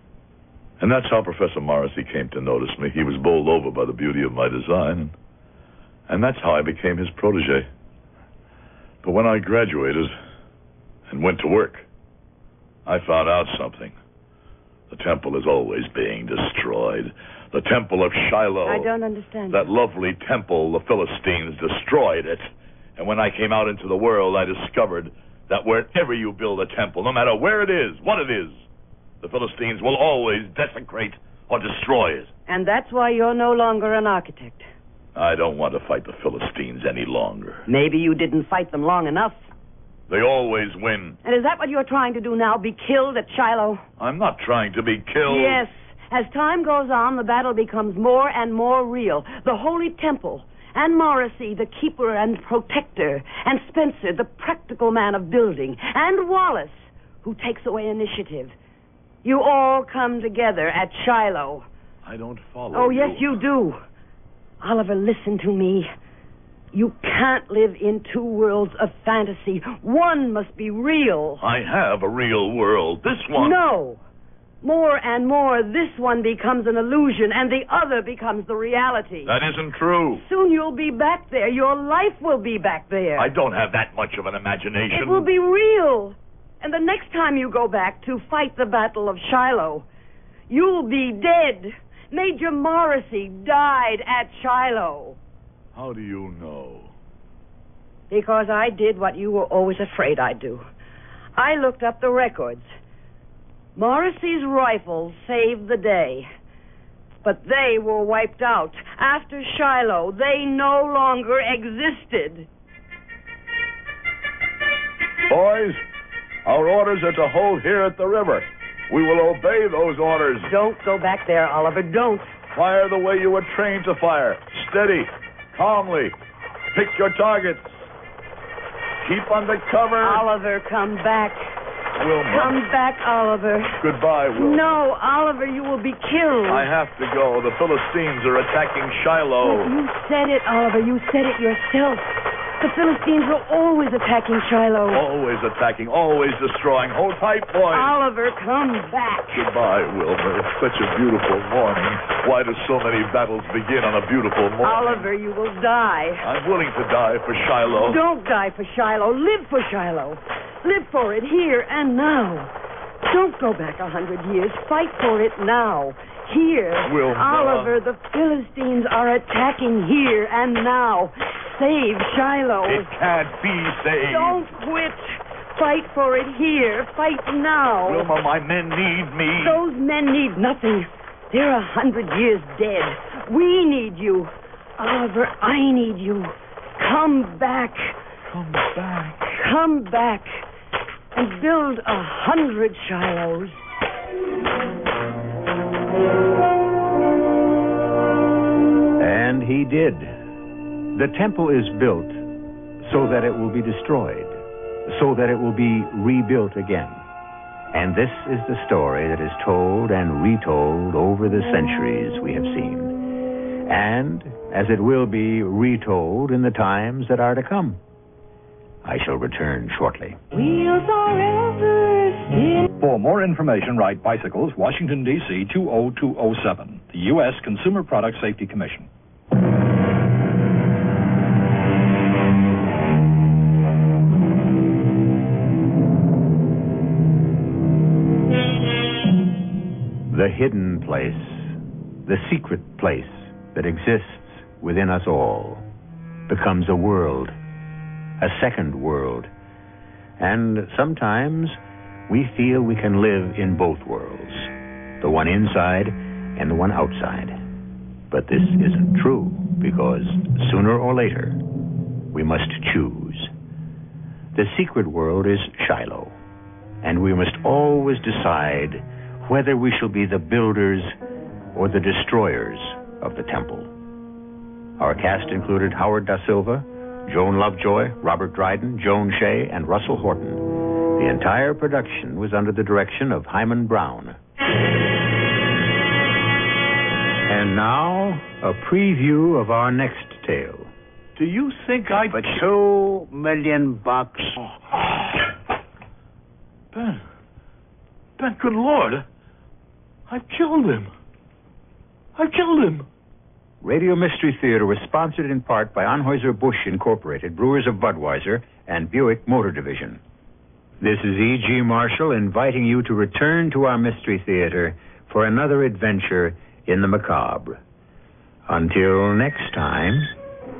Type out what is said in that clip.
And that's how Professor Morrissey came to notice me. He was bowled over by the beauty of my design, and, and that's how I became his protege. But when I graduated and went to work, I found out something. The temple is always being destroyed. The temple of Oh, Shiloh. I don't understand. That lovely temple, the Philistines destroyed it. And when I came out into the world, I discovered that wherever you build a temple, no matter where it is, what it is, the Philistines will always desecrate or destroy it. And that's why you're no longer an architect. I don't want to fight the Philistines any longer. Maybe you didn't fight them long enough. They always win. And is that what you're trying to do now? Be killed at Shiloh? I'm not trying to be killed. Yes. As time goes on, the battle becomes more and more real. The Holy Temple, and Morrissey, the keeper and protector, and Spencer, the practical man of building, and Wallace, who takes away initiative. You all come together at Shiloh. I don't follow. Oh, yes, you do. Oliver, listen to me. You can't live in two worlds of fantasy. One must be real. I have a real world. This one. No. More and more, this one becomes an illusion and the other becomes the reality. That isn't true. Soon you'll be back there. Your life will be back there. I don't have that much of an imagination. It will be real. And the next time you go back to fight the Battle of Shiloh, you'll be dead. Major Morrissey died at Shiloh How do you know? because I did what you were always afraid I'd do. I looked up the records. Morrissey's rifles saved the day, but they were wiped out. After Shiloh, they no longer existed. Boys, our orders are to hold here at the river. We will obey those orders. Don't go back there, Oliver. Don't. Fire the way you were trained to fire. Steady, calmly. Pick your targets. Keep under cover. Oliver, come back. Wilma. Come back, Oliver. Goodbye, Wilma. No, Oliver, you will be killed. I have to go. The Philistines are attacking Shiloh. You said it, Oliver. You said it yourself. The Philistines were always attacking Shiloh. Always attacking, always destroying. Hold tight, boys. Oliver, come back. Goodbye, Wilbur. It's such a beautiful morning. Why do so many battles begin on a beautiful morning? Oliver, you will die. I'm willing to die for Shiloh. Don't die for Shiloh. Live for Shiloh. Live for it here and now. Don't go back a hundred years. Fight for it now. Here. Wilma. Oliver, the Philistines are attacking here and now. Save Shiloh. It can't be saved. Don't quit. Fight for it here. Fight now. Wilma, my men need me. Those men need nothing. They're a hundred years dead. We need you. Oliver, I need you. Come back. Come back. Come back. And build a hundred Shilohs. And he did. The temple is built so that it will be destroyed, so that it will be rebuilt again. And this is the story that is told and retold over the centuries we have seen. And as it will be retold in the times that are to come. I shall return shortly. For more information, write Bicycles, Washington, D.C. 20207, the U.S. Consumer Product Safety Commission. The hidden place, the secret place that exists within us all, becomes a world, a second world. And sometimes we feel we can live in both worlds, the one inside and the one outside. But this isn't true, because sooner or later, we must choose. The secret world is Shiloh, and we must always decide whether we shall be the builders or the destroyers of the temple. Our cast included Howard Da Silva, Joan Lovejoy, Robert Dryden, Joan Shea, and Russell Horton. The entire production was under the direction of Hyman Brown. And now, a preview of our next tale. Do you think I. For two million bucks. Ben. Ben, good Lord. I've killed him. I've killed him. Radio Mystery Theater was sponsored in part by Anheuser-Busch Incorporated, Brewers of Budweiser, and Buick Motor Division. This is E.G. Marshall inviting you to return to our Mystery Theater for another adventure in the macabre. Until next time,